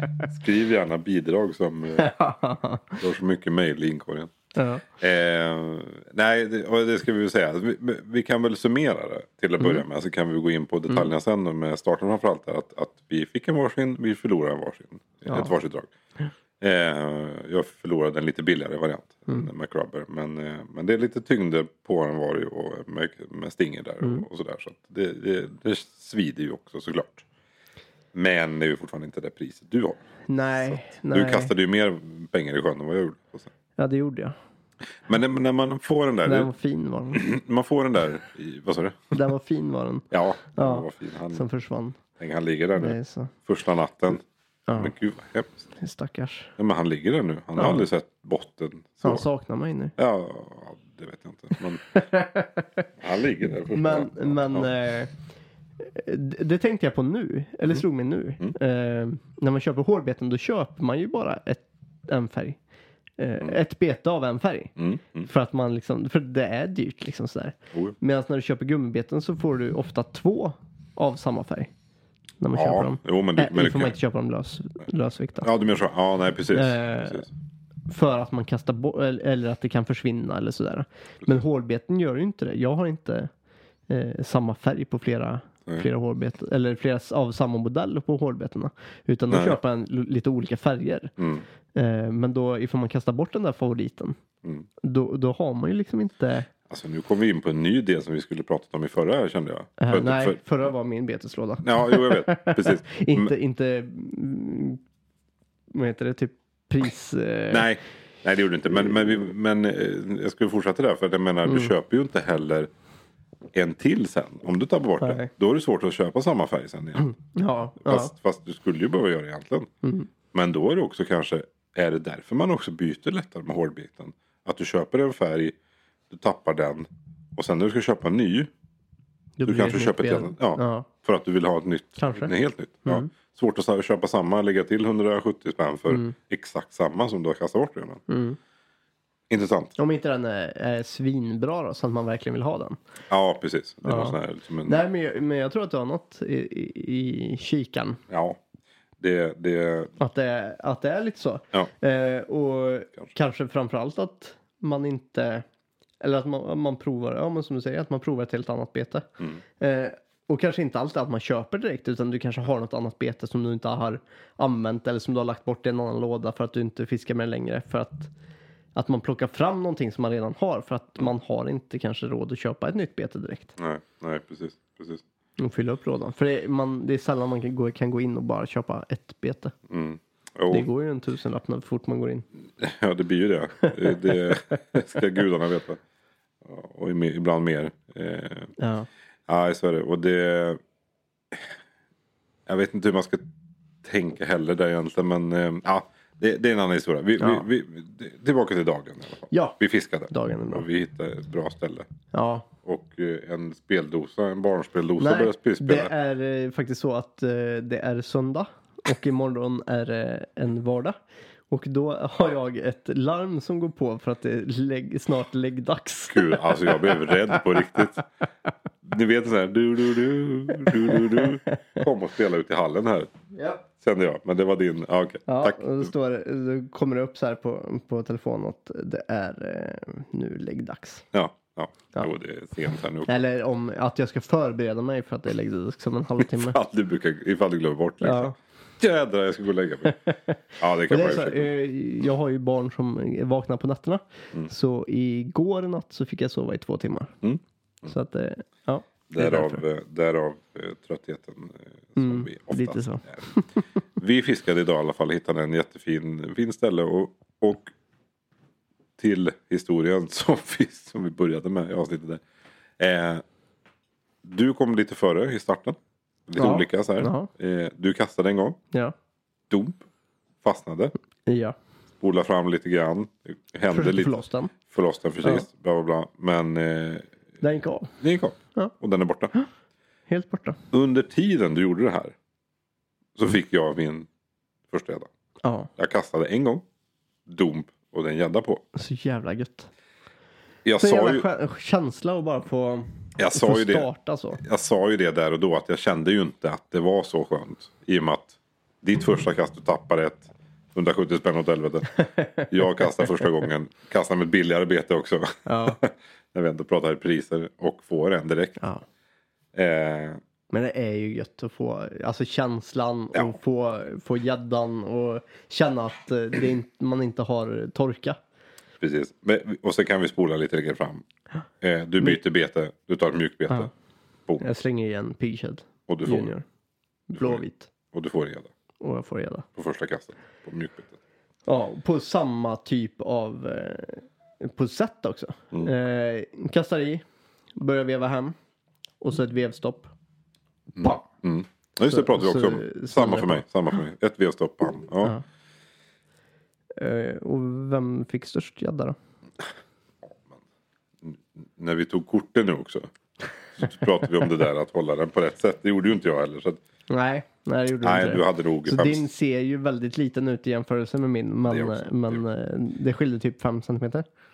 Skriv gärna bidrag som eh, du har så mycket mejl i inkorgen. ja. Eh, nej, det, och det ska vi väl säga. Vi, vi kan väl summera det till att Mm. börja med. Så kan vi gå in på detaljerna sen sen med starten framförallt. där, Att, att vi fick en varsin, vi förlorade en varsin. Ett varsitt drag. Eh, jag förlorade en lite billigare variant. Mm. En McRubber. Men, eh, men det är lite tyngde på den var det ju. Och med, med stinger där och, Mm. och sådär. Så att det, det, det svider ju också såklart. Men det är ju fortfarande inte det priset du har. Nej, Du nej. kastade ju mer pengar i sjön än vad jag gjorde. Ja, det gjorde jag. Men när- när man får den där. Den var fin var den. Man får den där, i, vad sa du? Den var fin var den. Ja, Ja. vad fin. Han, Som försvann. tänk, han ligger där nu. Det är så. Första natten. Ja. Men gud vad hemskt. Stackars. Nej, men han ligger där nu. Han har aldrig sett botten. Så. Han saknar mig nu. Ja, det vet jag inte. Men han ligger där första Men, natten. men ja. Mm. eh, D- Det tänkte jag på nu, eller slog mig nu. Eh, när man köper hårbeten då köper man ju bara ett, en färg. Eh, Ett bete av en färg. Mm, mm. För att man liksom, för det är dyrt liksom sådär. Oh, Medan när du köper gummibeten så får du ofta två av samma färg. När man köper ja, dem. jo, men, du, Nej, men nu du får man kan, inte köpa dem lös, lösvikta. Ja, du menar så. Ja, nej, precis. Eh, precis. För att man kastar bort, eller eller att det kan försvinna eller sådär. Men hårbeten gör ju inte det. Jag har inte eh, samma färg på flera, Nej. flera hårbeten, eller flera s- av samma modell på hårbetena. Utan då Nej. köper jag en, l- lite olika färger. Mm. Eh, men då, ifall man kastar bort den där favoriten, Mm. då, då har man ju liksom inte... Alltså, nu kom vi in på en ny del som vi skulle pratat om i förra kände jag. Eh, För- nej, för- Mm. förra var min beteslåda. Ja, jo, jag vet. Precis. Inte, inte, mm, vad heter det, typ pris... Eh, Nej, nej det gjorde du inte. Men, men, vi, men eh, jag skulle fortsätta där. För att jag menar, Mm. du köper ju inte heller en till sen. Om du tar bort den. Nej. Då är det svårt att köpa samma färg sen igen. Ja, Mm. ja. Fast, fast du skulle ju behöva göra det egentligen. Men då är det också kanske. Är det därför man också byter lättare med hårdbiten? Att du köper en färg. Du tappar den. Och sen när du ska köpa en ny. då Du blir det kanske ett köper ett nytt annat. ben. Ja, ja. För att du vill ha ett nytt. Kanske. Mm. Ett helt nytt. Ja. Svårt att så- köpa samma. Lägga till 170 spänn för Mm. exakt samma som du har kastat bort redan. Intressant. Om inte den är, är svinbra då, så att man verkligen vill ha den. Ja, precis. Det var Ja. sån här, liksom en, Nej, men jag, men jag tror att du har något i, i, i kikan. Ja, det, det, Att det, att det är lite så. ja, Eh, och kanske. framförallt att man inte... Eller att man, man provar, ja men som du säger, att man provar ett helt annat bete. Eh, och kanske inte alltid att man köper direkt, utan du kanske har något annat bete som du inte har använt eller som du har lagt bort i en annan låda för att du inte fiskar med det längre. För att, att man plockar fram någonting som man redan har för att man har inte kanske råd att köpa ett nytt bete direkt. nej, nej, precis, precis. Och fylla upp lådan. För det är, man, det är sällan man kan gå, kan gå in och bara köpa ett bete. Mm. Det Jo, går ju en tusenlapp när fort man går in. ja, det blir ju det. Eh, Det ska gudarna veta. Ja, Och i- ibland mer. Eh, Ja. Ja, så är det. Och det... Jag vet inte hur man ska tänka heller där egentligen. Men eh, ja, det, det är en annan historia. Vi, Ja. vi, vi, det- tillbaka till dagen i alla fall. Ja. Vi fiskade. Dagen är bra. Och vi hittade ett bra ställe. ja. Och eh, en speldosa, en barnspeldosa Nej, började sp- spela. det är eh, faktiskt så att eh, det är söndag och imorgon är eh, en vardag. Och då har jag ett larm som går på för att det är lägg, snart läggdags. Gud, alltså jag blev rädd på riktigt. Ni vet så här, du, du, du, du, du, du. Kom och spela ut i hallen här. Ja. Kände jag, men det var din, ja, okej. Ja, Tack. och då, står, det- då kommer det upp så här på, på telefonen att det är eh, nu läggdags. Ja, ja. Ja. Jo, det är sent här nu. också. Eller om att jag ska förbereda mig för att det är läggdags om en halvtimme. Ifall du, brukar, ifall du glömmer bort liksom. Ja. Jädrar, jag ska gå och lägga mig. Ja, det Och kan det är man ju så, här, försöka. eh, jag har ju barn som vaknar på nätterna. Så igår natt så fick jag sova i två timmar. Mm. Så att, eh, ja. det är Därav, därför. eh, därav eh, tröttheten eh, som Mm, vi oftast lite så. är. Vi fiskade idag i alla fall, hittade en jättefin fin ställe. Och, och till historien som vi, som vi började med i avsnittet där. Eh, du kom lite före i starten. Lite Ja. olika så här. Eh, du kastade en gång, Ja. dump, fastnade, Ja. spola fram lite grann. Hände Försökte lite, få loss den. få loss den precis. Bla, bla, bla. Men eh, Den gick av. den gick av. Ja. Och den är borta. Helt borta. Under tiden du gjorde det här. Så fick jag min första gädda. Ja. Jag kastade en gång. Dump. Och den gädda på. Så jävla gött. Jag Så sa, jävla ju, skö- känsla att bara få, jag, få sa ju det, starta så. jag sa ju det där och då. Att jag kände ju inte att det var så skönt. I och med att ditt första kast du tappade ett. 170 spänn åt helvete. Jag kastade första gången. Kastade med ett billigare bete också. Ja. När vi ändå pratar priser. Och får en direkt. ja. Eh, Men det är ju gött att få alltså känslan Ja. och få få gäddan och känna att eh, det är inte- man inte har torka. Precis. Men- Och så kan vi spola lite längre fram. Eh, Du byter bete, du tar ett mjukt bete. Ja. Boom. Jag slänger igen Pighead Och du får, Junior. Blåvit. och du får reda Och jag får reda. på första kastet. På mjukbetet. Ja, på samma typ av eh, på sätt också. Mm. Eh, kastar i, börjar veva hem och så ett vevstopp. Pam! Mm. Ja, just det Så- pratade vi också så- om. så- Samma för mig. Samma för mig. Ett vevstopp, pam. Ja. Eh, och vem fick störst gädda då? När vi tog korten nu också. pratade vi om det där att hålla den på rätt sätt. Det gjorde ju inte jag heller. Så att, Nej, nej det gjorde nej, inte du hade nog Så fem- din ser ju väldigt liten ut i jämförelse med min. Men Det det, också, men, eh, det skilde typ 5 centimeter.